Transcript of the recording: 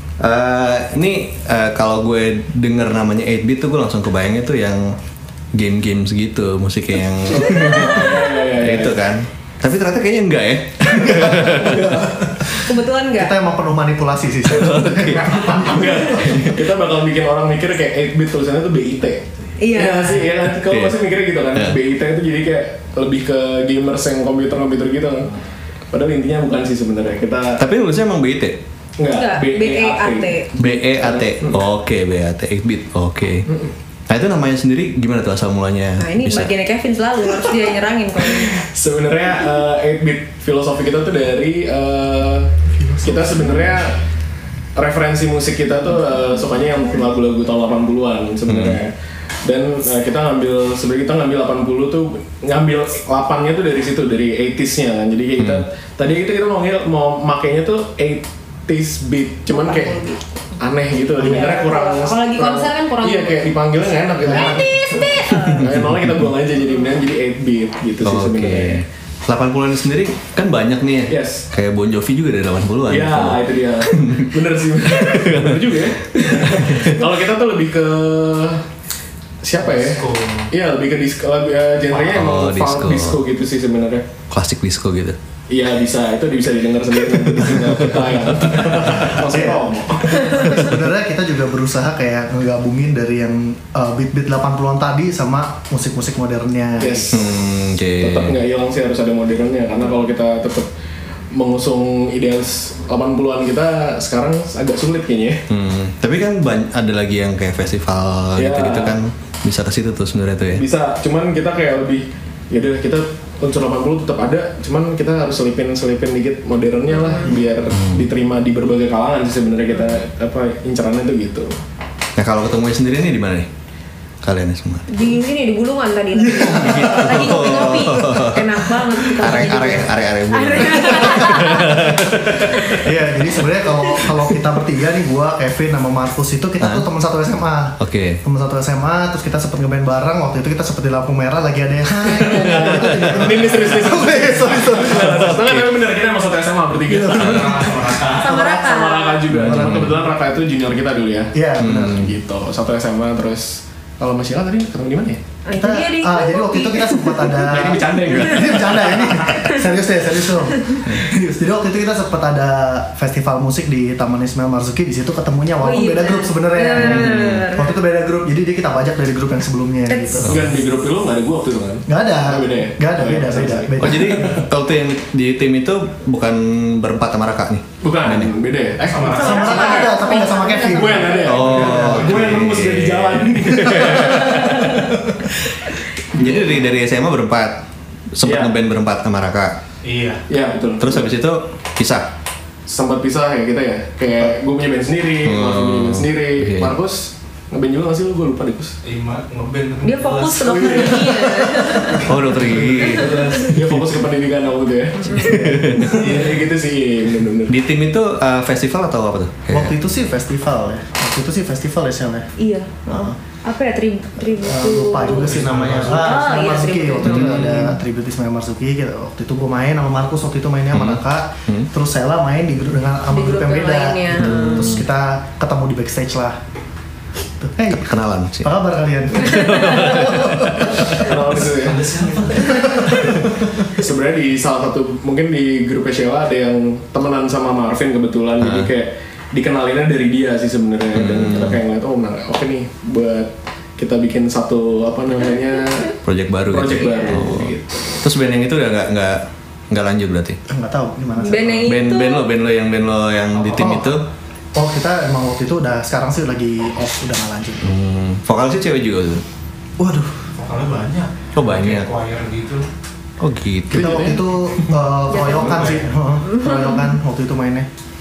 Eh, ini eh, kalau gue denger namanya 8-bit tuh gue langsung kebayangnya tuh yang game-game segitu, musik yang Iya, itu kan. Tapi ternyata kayaknya enggak ya. kebetulan nggak Kita emang penuh manipulasi sih. kita bakal bikin orang mikir kayak 8 bit tulisannya tuh BIT. Iya. Iya sih, ya kan? Kalau Iya. pasti mikirnya gitu kan. Iya. BIT itu jadi kayak lebih ke gamers yang komputer-komputer gitu kan. Padahal intinya bukan sih sebenarnya. Kita Tapi nulisnya emang BIT. nggak enggak b e a t B E A T. Oke, B E A T 8 bit. Oke. Nah, itu namanya sendiri gimana tuh asal mulanya? Nah ini bisa? bagiannya Kevin selalu harus dia yang nyerangin kalau ini. Sebenarnya eh, 8 bit filosofi kita tuh dari eh, kita sebenarnya referensi musik kita tuh eh, sukanya yang lagu-lagu tahun 80-an sebenarnya. Dan eh, kita ngambil sebenarnya kita ngambil 80 tuh ngambil 8-nya tuh dari situ dari 80s-nya kan. Jadi kayak kita tadi itu kita mau ngil- mau makainya tuh 80s beat cuman kayak aneh gitu sebenarnya kurang Iya, Apalagi kurang- konser kan kurang- iya kayak dipanggilnya nggak enak gitu Nah, malah kita buang aja jadi mendingan jadi 8 beat gitu sih Oke. sebenarnya 80-an sendiri kan banyak nih ya. Yes. Kayak Bon Jovi juga dari 80-an. Iya, itu dia. Bener sih. Bener juga ya. Kalau kita tuh lebih ke siapa ya? Iya, lebih ke disco lebih eh, genrenya Oh, emang funk disco. disco gitu sih sebenarnya. Klasik disco gitu. Iya bisa, itu bisa didengar sendiri nanti di tinggal kita yang masuk promo. Sebenarnya kita juga berusaha kayak ngegabungin dari yang uh, beat-beat 80-an tadi sama musik-musik modernnya. Yes. Hmm, oke. Tetap nggak hilang sih harus ada modernnya karena kalau kita tetap mengusung idealis 80-an kita sekarang agak sulit kayaknya. ya. Hmm, tapi kan ban- ada lagi yang kayak festival Iya. gitu-gitu kan bisa ke situ tuh sebenarnya Iya. tuh ya. bisa cuman kita kayak lebih ya udah kita unsur 80 tetap ada cuman kita harus selipin selipin dikit modernnya lah biar diterima di berbagai kalangan sih sebenarnya kita apa incarannya tuh gitu Nah, kalau ketemunya sendiri nih di mana nih? Kalian nih semua. Di ini di gulungan tadi lagi. Lagi ngopi-ngopi. Enak banget kita Arek lagi arek juga. arek arek bulan. Arek. Iya, jadi sebenarnya kalau kalau kita bertiga nih gua, Kevin sama Markus itu kita tuh teman satu SMA. Oke. Teman satu SMA, terus kita sempet ngeband bareng. Waktu itu kita sempet di lampu merah lagi ada yang hai. ini ini serius serius Nah, sorry, sorry. Iya. Tapi memang bener kita emang satu SMA bertiga Sama Raka. sama Raka juga cuma kebetulan Raka itu junior kita dulu ya Hmm. Iya, benar. gitu satu SMA terus kalau masih Sheila tadi ketemu di mana ya Nah, itu Kita- dia di ah, jadi waktu itu kita sempat ada Nah, ini bercanda ya? ini bercanda ya, ini serius deh serius dong Serius. jadi waktu itu kita sempat ada festival musik di Taman Ismail Marzuki di situ ketemunya Oh, walaupun iya, beda bener. grup sebenarnya Bener, bener, bener, bener. waktu itu beda grup jadi dia kita pajak dari grup yang sebelumnya gitu Enggak di grup lu nggak ada gua waktu itu kan? nggak ada Oh, beda ya? nggak ada Oh, iya, beda beda sorry. beda Oh jadi kalau tuh yang di tim itu bukan berempat sama Raka nih? Bukan, beda ya. Eh sama sama Raka ada tapi nggak sama Kevin Gue yang ada ya. Oh, gue yang oke. nembus dari jalan. Jadi dari, dari SMA berempat, sempat Iya. ngeband berempat sama Raka. Iya. Iya betul. Terus habis itu pisah. sempat pisah ya kita ya. Kayak gue punya band sendiri, Hmm. Marvin punya band sendiri, Iya. Markus ngeband juga nggak sih lu? Gue lupa deh Kus. Lima ngeband. dia fokus ke dokter gigi ya. Oh dokter gigi. Dia fokus ke pendidikan waktu itu ya. Iya kayak gitu sih, bener-bener. Di tim itu eh, festival atau apa tuh? waktu itu sih festival ya waktu itu sih festival ya Shell ya iya Ah. apa ya tribut tribut Eh, lupa juga sih namanya Ah, ah, Ismail iya, Marzuki tribute. waktu itu ada tribute Ismail Marzuki gitu. waktu itu gue main sama Markus waktu itu mainnya sama Raka terus Sela main di grup dengan sama Di grup grup yang yang beda lainnya. gitu. terus kita ketemu di backstage lah Tuh, hey Kenalan sih. apa kabar kalian Kenal gitu ya. Sebenarnya di salah satu mungkin di grup Shewa ada yang temenan sama Marvin kebetulan, jadi kayak dikenalinnya dari dia sih sebenarnya dan kita kayak ngeliat oh menarik oke nih buat kita bikin satu apa namanya Project baru project gitu. baru Oh. gitu. Terus band yang itu udah nggak nggak nggak lanjut berarti. Eh, nggak tahu gimana sih band yang Band itu band lo band lo yang band lo yang di tim Oh. itu oh kita emang waktu itu udah sekarang sih lagi off udah nggak lanjut hmm, vokal sih cewek juga tuh. waduh Vokalnya banyak. Oh, banyak. Kayak choir gitu. Oh gitu. kita waktu itu eh, keroyokan sih keroyokan waktu itu mainnya